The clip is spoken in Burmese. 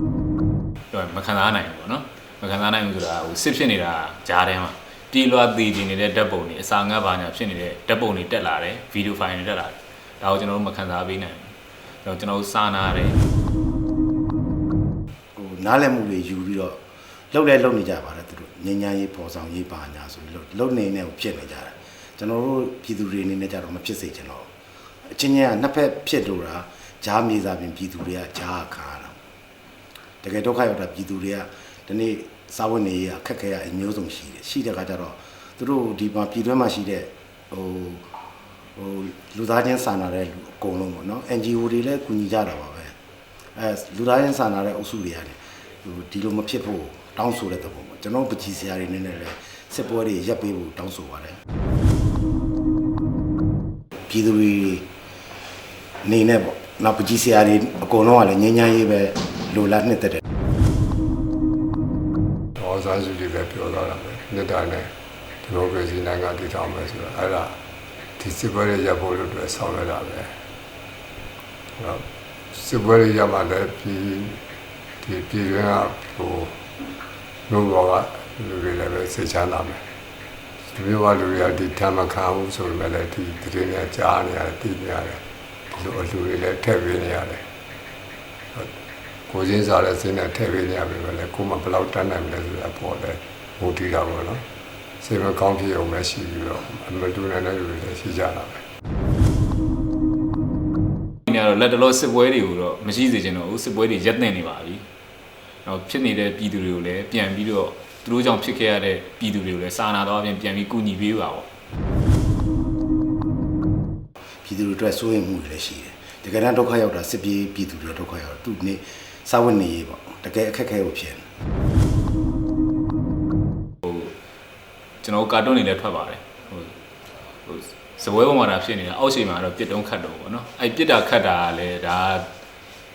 တော့မခံစားနိုင်ဘူးပေါ့နော်မခံစားနိုင်ဘူးဆိုတာဟိုစစ်ဖြစ်နေတာကြားထဲမှာ ပြေးလွှားသေးခြင်းနေတဲ့ဓာတ်ပုံတွေအစာငတ်ပါညာဖြစ်နေတဲ့ဓာတ်ပုံတွေတက်လာတယ်ဗီဒီယိုဖိုင်တွေတက်လာတယ်ဒါကိုကျွန်တော်တို့မခံစားပေးနိုင်ဘူးတော့ကျွန်တော်တို့စာနာတယ်ဟိုနားလည်မှုတွေယူပြီးတော့လှုပ်လဲလှုပ်နေကြပါတယ်သူတို့ငញ្ញမ်းရေးပေါ်ဆောင်ရေးပါညာဆိုပြီးလှုပ်လှုပ်နေနေကိုဖြစ်နေကြတယ်ကျွန်တော်တို့ပြည်သူတွေအနေနဲ့ကြတော့မဖြစ်စေချင်တော့ဘူးအချင်းချင်းကနှစ်ဖက်ဖြစ်လို့တာဂျားမြေစာပြင်ပြည်သူတွေကဂျားခါရတာတကယ်ဒုက္ခရောက်တာပြည်သူတွေကဒီနေ့ စာဝတ်နေရေးအခက်ခဲရအမျိုးစုံရှိတယ်ရှိတဲ့အခါကျတော့သူတို့ဒီမှာပြည်တွင်းမှာရှိတဲ့ဟိုဟိုလူသားချင်းစာနာတဲ့လူအကုန်လုံးပေါ့နော် NGO တွေလည်းကူညီကြတာပါပဲအဲလူသားချင်းစာနာတဲ့အုပ်စုတွေရတယ်ဟိုဒီလိုမဖြစ်ဖို့တောင်းဆိုတဲ့သဘောပေါ့ကျွန်တော်ပကြီးစရာတွေနည်းနည်းလဲစစ်ပွဲတွေရပ်ပေးဖို့တောင်းဆိုပါတယ်ပြည်သူတွေနေနဲ့ပေါ့နောက်ပကြီးစရာတွေအကုန်လုံးကလည်းငញ្ញမ်းရေးပဲလိုလားနှစ်သက်တယ် ဒေါ်စားစုတွေပဲပြောတော့တာပဲနှစ်တာနဲ့ဒီမိုကရေစီနိုင်ငံတည်ထောင်မယ်ဆိုတော့အဲ့ဒါဒီစစ်ပွဲတွေရပ်ဖို့လို့အတွက်ဆောင်ရတာပဲဟုတ်စစ်ပွဲတွေရပ်မှလည်းပြည်ဒီပြည်တွင်းကဟိုလူဘောကလူတွေလည်းပဲစိတ်ချမ်းသာမယ်ဒီမျိုးကလူတွေကဒီဓမ္မခံဘူးဆိုပေမဲ့လည်းဒီတည်နေကြားနေရတယ်တည်နေရတယ်ဒီလိုအလူတွေလည်းထည့်ပေးနေရတယ် ကိုချင်းစားတဲ့စင်းနဲ့ထည့်ပေးနေရပြီပဲလေကိုမဘယ်လောက်တတ်နိုင်မလဲဆိုတဲ့အပေါ်လဲမူတည်တာပေါ့နော်စေမကောင်းဖြစ်အောင်ပဲရှိပြီးတော့အမတူနိုင်တဲ့လူတွေလည်းရှိကြတာပဲဒီနေ့ကတော့လက်တလောစစ်ပွဲတွေကိုတော့မရှိစေချင်တော့ဘူးစစ်ပွဲတွေရပ်တင်နေပါပြီ။တော့ဖြစ်နေတဲ့ပြည်သူတွေကိုလည်းပြန်ပြီးတော့သူတို့ကြောင့်ဖြစ်ခဲ့ရတဲ့ပြည်သူတွေကိုလည်းစာနာတော့အပြင်ပြန်ပြီးကူညီပေးပါပေါ့ပြည်သူတွေအတွက်စိုးရိမ်မှုတွေလည်းရှိတယ်တကယ်တမ်းဒုက္ခရောက်တာစစ်ပြေးပြည်သူတွေဒုက္ခရောက်သူနေ စာဝတ်နေရေးပေါ့တကယ်အခက်ခဲကိုဖြစ်နေဟိုကျွန်တော်တို့ကာတွန်းတွေလည်းထွက်ပါတယ်ဟိုဟိုစပွဲပေါ်မှာဒါဖြစ်နေတာအောက်ရှိမှာတော့ပြစ်တုံးခတ်တော့ပေါ့နော်အဲ့ပြစ်တာခတ်တာကလည်းဒါဘယ်